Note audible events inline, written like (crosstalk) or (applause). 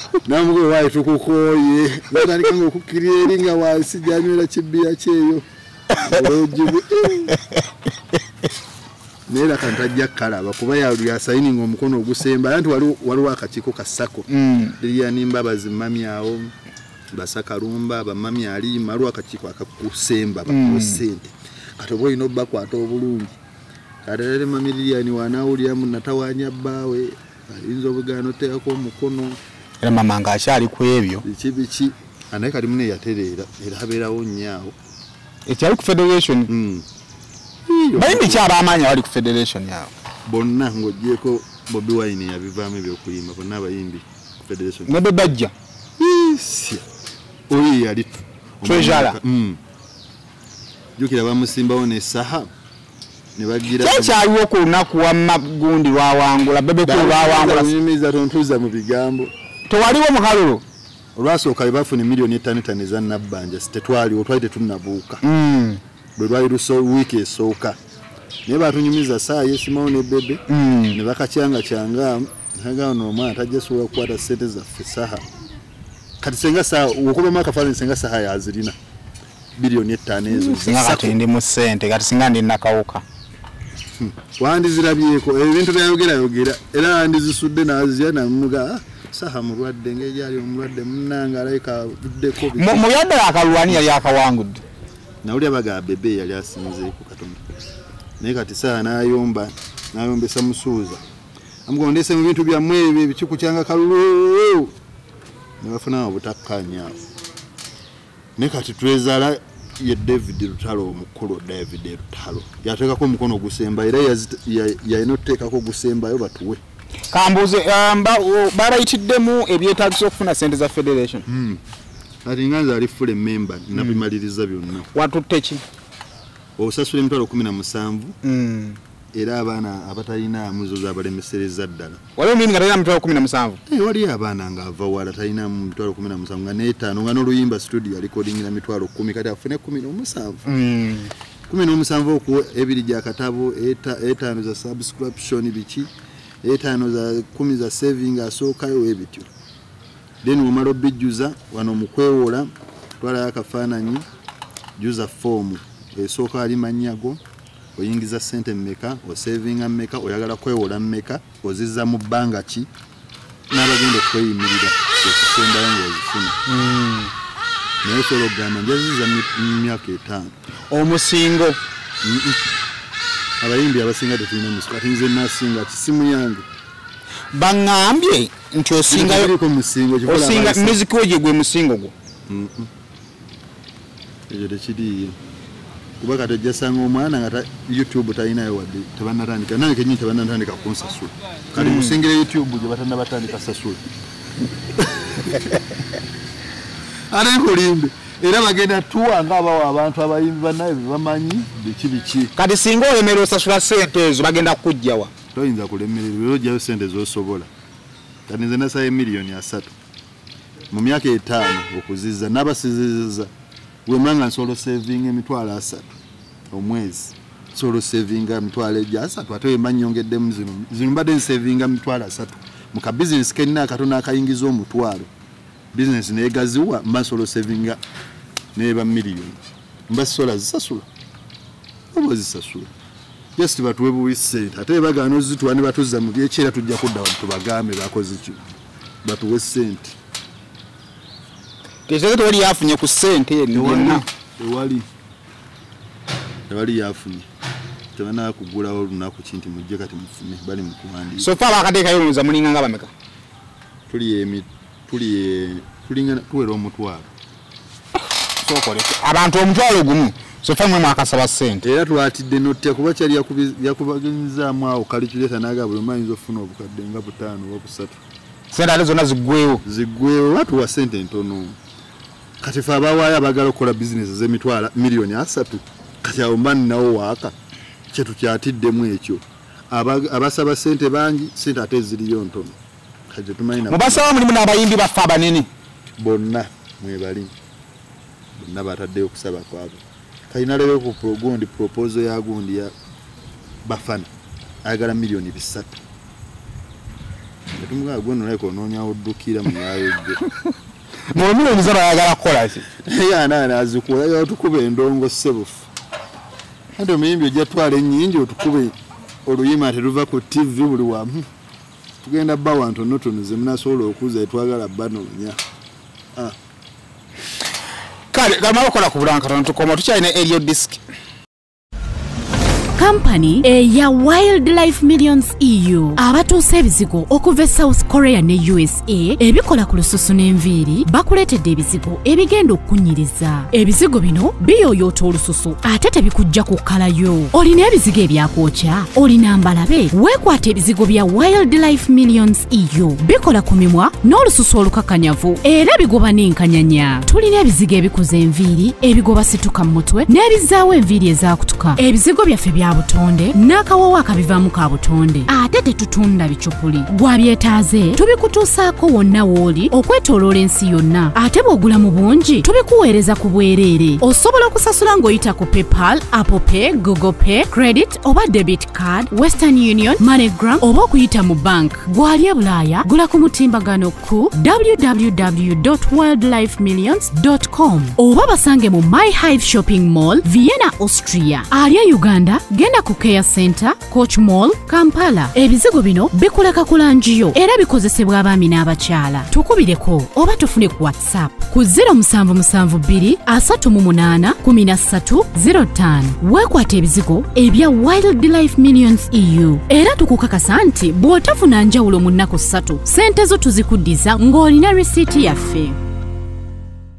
Namwe wayi tukukoye ndarika ngo kukiriyeri nga wasi janywera kibira cyeyo naye era kantu ajja kalaba kuba yasayininga omukono ogusemba era nti waliwo- akakiiko ka sako liriyanimba bazimami awo basakalumba bamami aliima waliwo akakiiko akakusemba bakuwa sente kati oba olina obbakwata obulungi kati ate mami liriyani wanawuliramu natawanya bbaawe ayinza obugaano oteekako omukono. Era mama nga akyali ku ebyo. Biki biki anaye kati mune yatereera era abeerawo nnyo awo. Ekyali ku federation? Mm. Bayimbi ki abaamaanyi abali ku federation awo bonna ng'ogyeko bobi wine yabivaamu ebyokuyimba bonna abayimbi ku federation. Ne bebajja. Isya. oyo yali Treasurer. Mm. jjukira bamusimbawo nesaha ne bagira kyekyaliwo ku lunaku wamma gundi lwawangula bebekulu lwawangula nyumiza tontuuza mu bigambo. Tewaliwo mukalulu. Olwasooka bebafuna emiliyoni etaano etaano ezannabbanja tetwaliwo twali tetunnabuuka Mm, bwe lwali wiiki esooka. Naye batunyumiza saa yesimawo ne bebe mm. ne bakacyanga kyanga naga no omwana tajja sobola kukwata sente zaffe saha kati senga saha okubamu akafaananyi senga saha yazirina biliyoni ettaano ezo singa kati ndi mu ssente kati singa ndi nakawuka. Wandizirabyeko ebintu byayogera yogera era wandizisudde nazirya namuga saha mulwadde engeri ali omulwadde munanga alayika avuddeko biki." Mu- byaddala akalwani yali akawangudde nawulya baga bebe yali asinzeeku katono naye kati saha nayomba nayombesa musuuza. Amugondese mu bintu byammwe ebyo ebikikukyanga kalulu. Nebafunamu obutakkanyawo naye kati twezaala ye david lutalo omukulu david lutalo. Yateekako omukono ogusemba era yalina okuteekako ogusembayo batuwe. Kambuuze um, babayitiddemu ebyetaagisa okufuna sente za federation kati nga nze ali fule memba nabimaliriza byonna. Watutte ki? Osasula emitwalo kumi na musanvu Mm. era abaana abatalina amuzo abalemesereza ddala. Waliwo muyimbi nga talina mitwalo kumi na musanvu? Eh, waliyo abaana ngaava wala talina mitwalo kumi na musanvu nga neetaano nga n'oluyimba studio alikodingira mitwalo kumi kati afune kumi n'omusanvu. Mm. kumi n'omusanvu okuwa ebiri gya katabo eta- etaano za subscription biki etaano za kumi za saving asookayo webityo then omala obijjuza wano mukwewola twalayo akafaananyi juza foomu esooka ali manyago oyingiza sente mmeka osavinga mmeka oyagala kwewola mmeka ozizza mu bbanga ki? N'abagenda okweyimirira okusembayo ngaozifuna naye osobola okugamba njaziza myaka etaano. Omusingo. Abayimbi abasinga tetulina musingo ati nze nasinga kisimu yange baŋŋambye nti osingayo Liko musingo kikola osinga abalisa. music wo gye gwe musingo gwo. Mm-mm. ekyo tekiriiyo. Kuba kati ojjasanga omwana nga youtube talinayo wadde tebanatandika nange kenyini tebanatandika kunsasula. Kati musingire youtube gye batanabatandika sasula. (laughs) Ate nkulimbe era bagenda tuwa nga abawa abantu abayimbi bannaye bebamanyi biki biki. Kati singa olemera osasula sente ezo bagenda kukugjawa toyinza kulemererwa era ojjayo sente zosobola. Kati nze nasayo emiliyoni asatu. Mu myaka etaano okuzizza n'abasizizza. Wema nga nsobola savinga emitwalo asatu omwezi. Nsobola savinga emitwalo egyo asatu ate wema nyongeddemu zino. Zino mbadde nsavinga mitwalo asatu. Mu kabizinesi kenina akatono akayingiza omutwalo. Bizinesi neegaziwa mba nsobola savinga neba miliyoni. Mba sisobola zisasula. Oba ozisasula just batuwe buwi sente ate bagaana ozituwa ne batuzza mu byekyera tujja kudda wano tubagambe bakoze ki? Batuwe sente tekiteeke tewali yafunye ku sente yonna tewali tewali. Yafunye. Tebanaba kugulawo olunaku ki nti mujje kati mufune bali mukuwandiika sofa abakateekayo olowooza mulinga nga bameka? Tuli emi tuli e- tulinga tuwera omutwalo. Sokoleke abantu omutwalo gumu sofa mwe mwakasaba sente era twatidde notya kuba kyali yakubaganyizaamu awo kalikuleta naga buli omayinza okufuna obukadde nga butaano oba busatu sente ate zonna ziggwewo ziggwewo batuwa sente ntono? Kati fe abawaayo abagala okukola bizinesi ez'emitwala miliyoni asatu kati awo mba ninawo waaka kyetukyatiddemu ekyo. Aba- abasaba sente bangi sente ate ziriyo ntono. Mubasaba mulimu n'abayimbi baffe abanene. Bonna mwebali bonna bataddeyo okusaba kwabwe kalina lebe ku gundi proposo ya gundi ya bafana. Ayagala miliyoni bisatu. Etumugaa gwenoleka onoonyawo oddukira muyayojjo mu (laughs) miliyoni zona ayagala kukola ki? Yanaana azikuwa yagala otukuba endongo sebufu ati omuyimbi ojja twala ennyingi otukube oluyima teruva ku tv buli wamu. Tugenda bba wantonotono zemunasobola okuza etwagala banoonya kale gamala okukola ku bulankatono tukoma tukyalina erio disk kampani eya wildlife millions eu abatuusa ebizigo okuva e south korea ne usa ebikola ku lususu n'enviiri bakuleetedde ebizigo ebigenda okukunyiriza ebizigo bino biyooyoota olususu ate tebikujja kukkalayo olina ebizigo ebyakwokya? Olina mbalabe? Weekwata ebizigo bya wildlife millions eu bikola ku mimwa n'olususu olukakanyavu era bigoba n'enkanyanya. Tulina ebizigo ebikuza enviiri ebigoba situka mu mutwe n'ebizaawo enviiri ezaakutuka. Ebizigo byaffe bya butonde n'akawawa akabivaamu ka butonde ate tetutunda bicupuli gwabyetaaze tubikutuusaako wonna w'oli okwetooloola ensi yonna. Ate bw'ogula mu bungi tubikuweereza ku bwereere. Osobola okusasula ng'oyita ku paypal apple pay google pay credit oba debit card western union moneygram oba okuyita mu bank. Gwali e bulaaya gula ku mutimbagano ku www wildlifemillions com oba basange mu my hive shopping mall vienna austria. Ali e uganda genda ku care center coach mall kampala. Ebizigo bino bikuleka kulangiyo era bikozesebwa abaami n'abakyala. Tukubireko oba tufune ku whatsapp ku 0772 38 1305 weekwata ebizigo ebya wildlife millions eu era tukukakasa nti bw'otafuna njawulo mu nnaku ssatu sente zo tuzikuddiza ng'olina risiiti yaffe